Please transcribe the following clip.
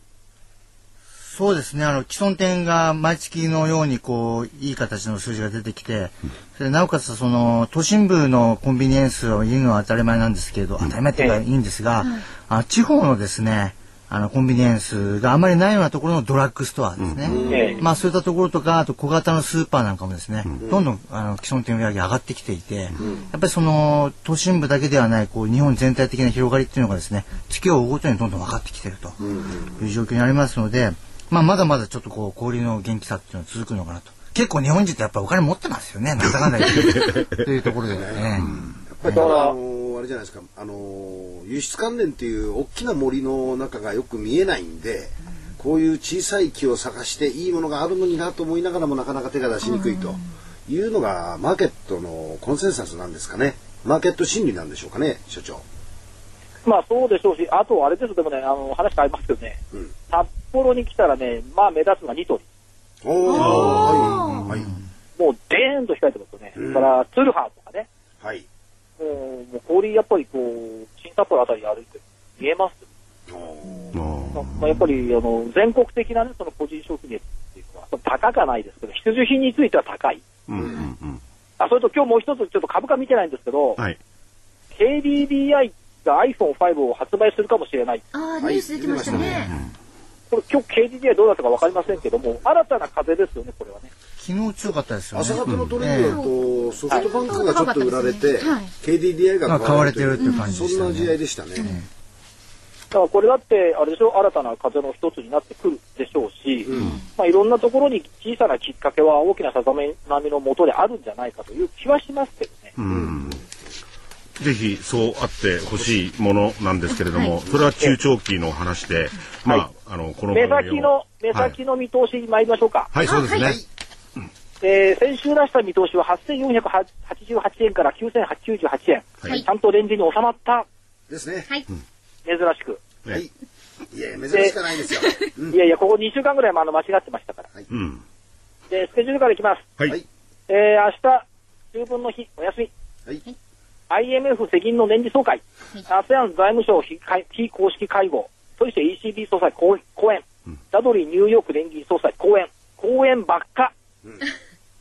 そうですね。あの、既存店が毎月のようにこう、いい形の数字が出てきて、そなおかつその、都心部のコンビニエンスを言うのは当たり前なんですけれど、当たり前っていうかいいんですが、あ地方のですね、あの、コンビニエンスがあまりないようなところのドラッグストアですね。ええ。まあそういったところとか、あと小型のスーパーなんかもですね、どんどんあの既存店売上上がってきていて、やっぱりその都心部だけではない、こう日本全体的な広がりっていうのがですね、月を追うごとにどんどん分かってきているという状況にありますので、まあまだまだちょっとこう小売りの元気さっていうのは続くのかなと。結構日本人ってやっぱりお金持ってますよね、なんだかんだ言って。というところでね。だから、あのあれじゃないですか、あの輸出関連っていう大きな森の中がよく見えないんで、こういう小さい木を探していいものがあるのになと思いながらもなかなか手が出しにくいというのがマーケットのコンセンサスなんですかね。マーケット心理なんでしょうかね、所長。まあそうでしょうし、あとあれですでもね、あの話変えますけどね、うん札幌に来たらね、まあ目立つのはニトリ。おお、はい、はい、もうデーンと控えてますよね。それからツルハンとかね、はい。もうもう氷やっぱりこう、新札幌あたり歩いて見えますまあ、やっぱりあの全国的な、ね、その個人消費熱っていうのは、高かないですけど、必需品については高い。うんうんうん。あそれと今日もう一つ、ちょっと株価見てないんですけど、はい。KDDI が iPhone5 を発売するかもしれない。ああ、ニュース出てましたね。これ今日 KDDI どうだったか分かりませんけども、新たな風ですよね、これはね。昨日強かったですよね。朝方のトレンドだと、ソフトバンクがちょっと売られて、はい KDDI がまあ買われてるっていう感じでしたね。そんな時代でしたね。だからこれだって、あれでしょ、新たな風の一つになってくるでしょうし、まあ、いろんなところに小さなきっかけは大きなさざめ波のもとであるんじゃないかという気はしますけどね。うん。ぜひそうあってほしいものなんですけれども、それは中長期の話で、まあ、あの、この目先の、目先の見通しに参りましょうか。はい、そうですね。えー先週出した見通しは8488円から9898円。はいちゃんとレンジに収まった、ですね。はい。珍しく。ねはい。いや、珍しくないですよ。うんいやいや、ここ2週間ぐらいもあの間違ってましたから。うん。で、スケジュールからいきます。はい。はいえー、明日、秋分の日、お休み。はい。IMF 世銀の年次総会、ASEAN 財務省非公式会合、そして ECB 総裁講講演、ダドリーニューヨーク連銀総裁講演、講演ばっか。